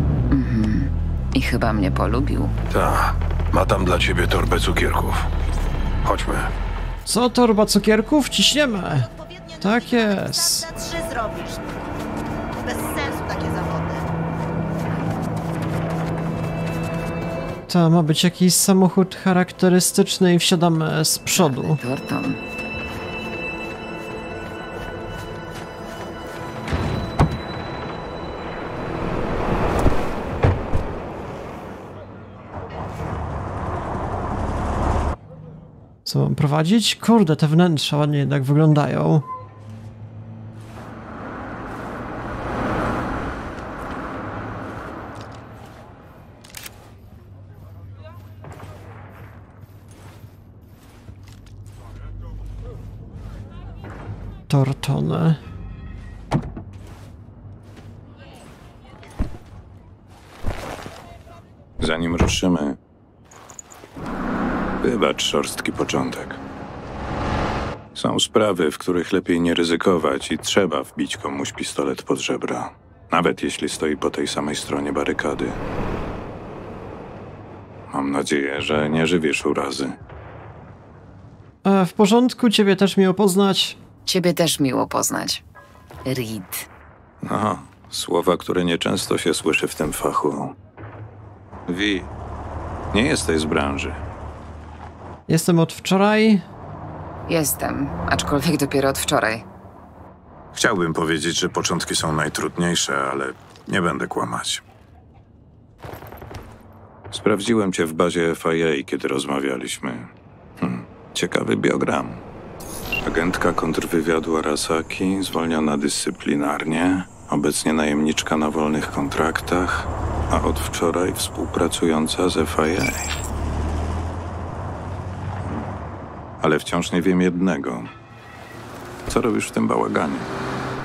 I chyba mnie polubił. Ta, ma tam dla ciebie torbę cukierków. Chodźmy. Co, torba cukierków? Ciśniemy. Tak jest. To ma być jakiś samochód charakterystyczny i wsiadamy z przodu. Torton. Co prowadzić? Kurde, te wnętrza ładnie jednak wyglądają. Tortone. Zanim ruszymy, wybacz szorstki początek. Są sprawy, w których lepiej nie ryzykować i trzeba wbić komuś pistolet pod żebra, nawet jeśli stoi po tej samej stronie barykady. Mam nadzieję, że nie żywisz urazy. E, w porządku, ciebie też miło poznać. Ciebie też miło poznać. Reed. Aha, słowa, które nieczęsto się słyszy w tym fachu. Wi, nie jesteś z branży. Jestem od wczoraj. Jestem, aczkolwiek dopiero od wczoraj. Chciałbym powiedzieć, że początki są najtrudniejsze, ale nie będę kłamać. Sprawdziłem cię w bazie FIA, kiedy rozmawialiśmy. Hm, ciekawy biogram. Agentka kontrwywiadu Arasaki, zwolniona dyscyplinarnie, obecnie najemniczka na wolnych kontraktach, a od wczoraj współpracująca z FIA. Ale wciąż nie wiem jednego. Co robisz w tym bałaganie?